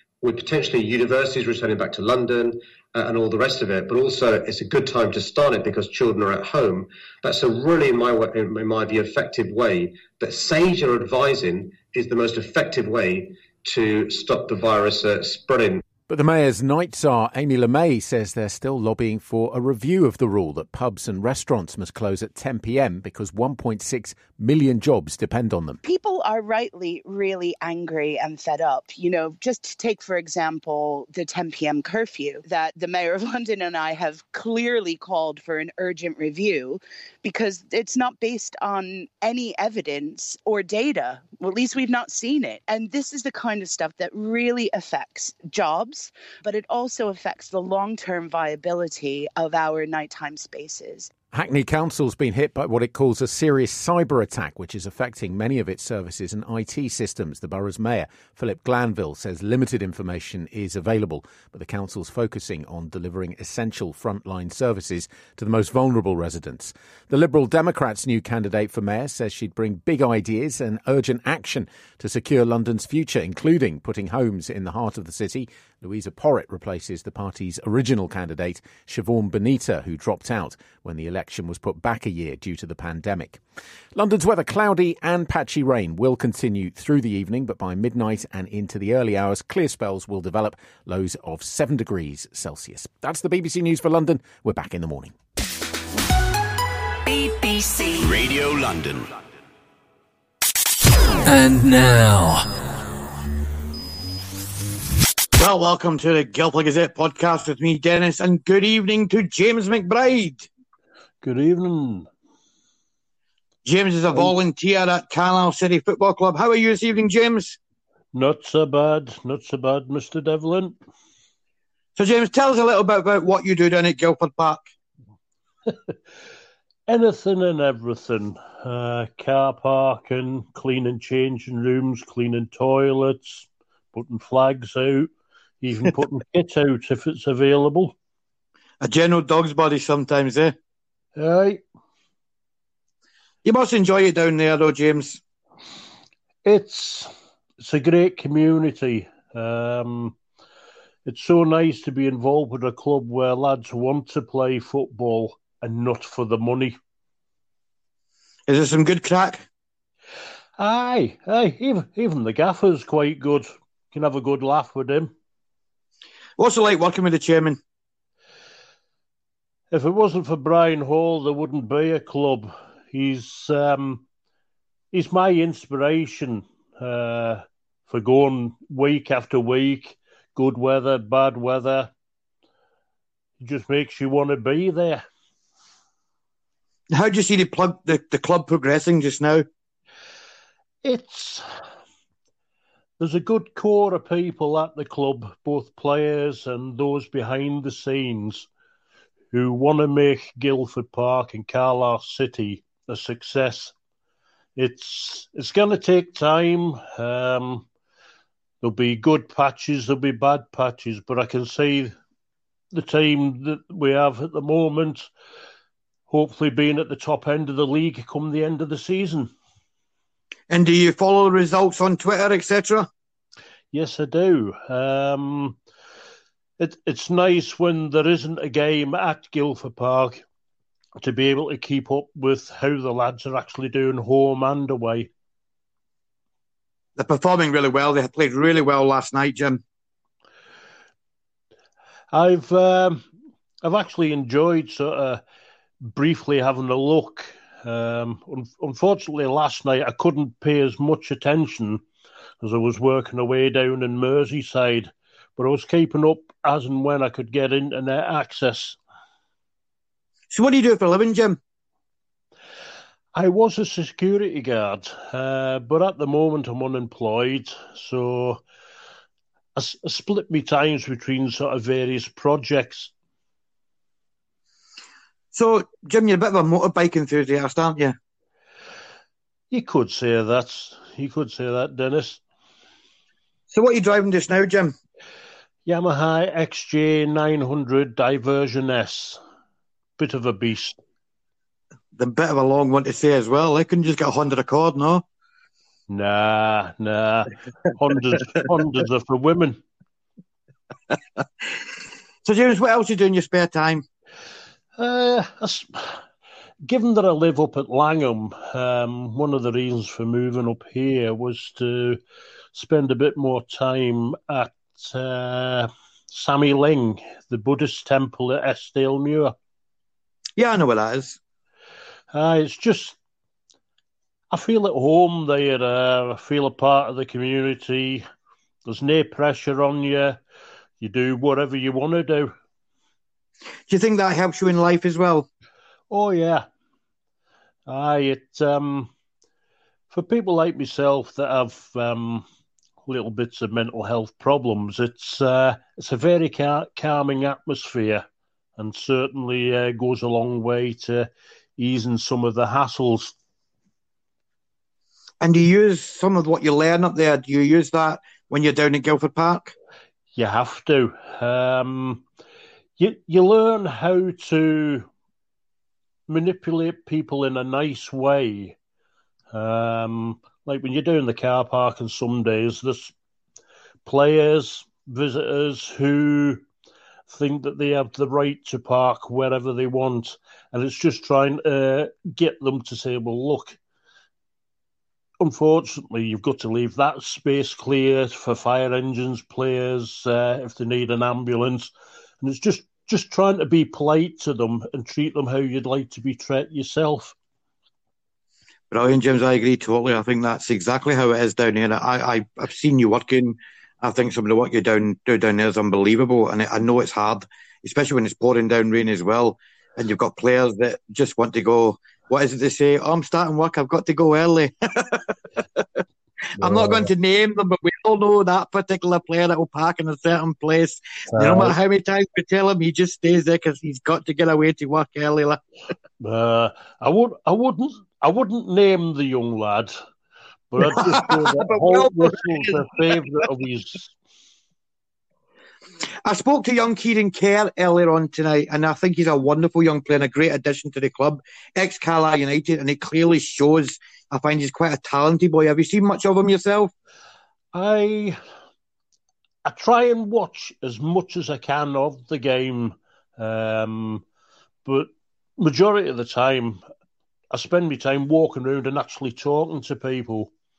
with potentially universities returning back to London uh, and all the rest of it. But also, it's a good time to start it because children are at home. That's a really, in my, in my view, effective way that SAGE are advising is the most effective way to stop the virus uh, spreading. But the Mayor's Night Tsar, Amy Lamé, says they're still lobbying for a review of the rule that pubs and restaurants must close at 10 pm because 1.6 million jobs depend on them. People are rightly really angry and fed up. You know, just take, for example, the 10 pm curfew that the Mayor of London and I have clearly called for an urgent review because it's not based on any evidence or data. Well, at least we've not seen it. And this is the kind of stuff that really affects jobs but it also affects the long term viability of our nighttime spaces. Hackney Council's been hit by what it calls a serious cyber attack, which is affecting many of its services and IT systems. The borough's mayor, Philip Glanville, says limited information is available, but the council's focusing on delivering essential frontline services to the most vulnerable residents. The Liberal Democrats' new candidate for mayor says she'd bring big ideas and urgent action to secure London's future, including putting homes in the heart of the city. Louisa Porritt replaces the party's original candidate, Siobhan Benita, who dropped out when the election election was put back a year due to the pandemic. London's weather cloudy and patchy rain will continue through the evening, but by midnight and into the early hours, clear spells will develop, lows of 7 degrees Celsius. That's the BBC News for London. We're back in the morning. BBC Radio London. And now. Well, welcome to the Gillford Gazette podcast with me, Denis, and good evening to James McBride. Good evening. James is a volunteer at Carlisle City Football Club. How are you this evening, James? Not so bad, not so bad, Mr. Devlin. So, James, tell us a little bit about what you do down at Gillford Park. Anything and everything. Uh, car parking, cleaning changing rooms, cleaning toilets, putting flags out, even putting kit out if it's available. A general dog's body sometimes, eh? Aye. You must enjoy it down there, though, James. It's it's a great community. Um, it's so nice to be involved with a club where lads want to play football and not for the money. Is there some good crack? Aye, aye. Even even the gaffer's quite good. Can have a good laugh with him. What's it like working with the chairman? If it wasn't for Brian Hall, there wouldn't be a club. He's um, he's my inspiration uh, for going week after week, good weather, bad weather. It just makes you want to be there. How do you see the, plug, the, the club progressing just now? It's there's a good core of people at the club, both players and those behind the scenes who want to make Gillford Park and Carlisle City a success. It's it's going to take time. Um, there'll be good patches, there'll be bad patches, but I can see the team that we have at the moment hopefully being at the top end of the league come the end of the season. And do you follow the results on Twitter, etc.? Yes, I do. Um, it, it's nice when there isn't a game at Gillford Park to be able to keep up with how the lads are actually doing home and away. They're performing really well. They played really well last night, Jim. I've um, I've actually enjoyed sort of briefly having a look. Um, un- unfortunately, last night I couldn't pay as much attention as I was working away down in Merseyside but I was keeping up as and when I could get internet access. So, what do you do for a living, Jim? I was a security guard, uh, but at the moment I'm unemployed, so I, I split my times between sort of various projects. So, Jim, you're a bit of a motorbike enthusiast, aren't you? You could say that. You could say that, Denis. So, what are you driving just now, Jim? Yamaha XJ900 Diversion S. Bit of a beast. The bit of a long one to say as well. They couldn't just get a Honda Accord, no? Nah, nah. Hondas, Hondas are for women. so, James, what else do you do in your spare time? Uh, given that I live up at Langholm, um, one of the reasons for moving up here was to spend a bit more time at uh, Samye Ling, the Buddhist temple at Eskdalemuir. Yeah, I know where that is. Uh, it's just, I feel at home there. Uh, I feel a part of the community. There's no pressure on you. You do whatever you want to do. Do you think that helps you in life as well? Oh yeah. Aye, it um for people like myself that have um little bits of mental health problems, it's uh, it's a very car- calming atmosphere, and certainly uh, goes a long way to easing some of the hassles. And do you use some of what you learn up there? Do you use that when you're down at Gillford Park? You have to. Um, you you learn how to manipulate people in a nice way. Um, like when you're doing the car park, and some days there's players, visitors who think that they have the right to park wherever they want, and it's just trying to get them to say, "Well, look." Unfortunately, you've got to leave that space clear for fire engines, players, uh, if they need an ambulance, and it's just just trying to be polite to them and treat them how you'd like to be treated yourself. Brilliant, James. I agree totally. I think that's exactly how it is down here. I, I I've seen you working. I think some of the work you down do down there is unbelievable, and I know it's hard, especially when it's pouring down rain as well. And you've got players that just want to go. What is it they say? Oh, I'm starting work. I've got to go early. I'm not going to name them, but we all know that particular player that will park in a certain place. Uh, no matter how many times we tell him, he just stays there because he's got to get away to work early. uh, I would, I wouldn't, I wouldn't name the young lad, but I'd just say that Holt Russell's a favourite of his. I spoke to young Kieran Kerr earlier on tonight, and I think he's a wonderful young player and a great addition to the club. Ex Carlisle United, and it clearly shows. I find he's quite a talented boy. Have you seen much of him yourself? I I try and watch as much as I can of the game, um, but majority of the time, I spend my time walking around and actually talking to people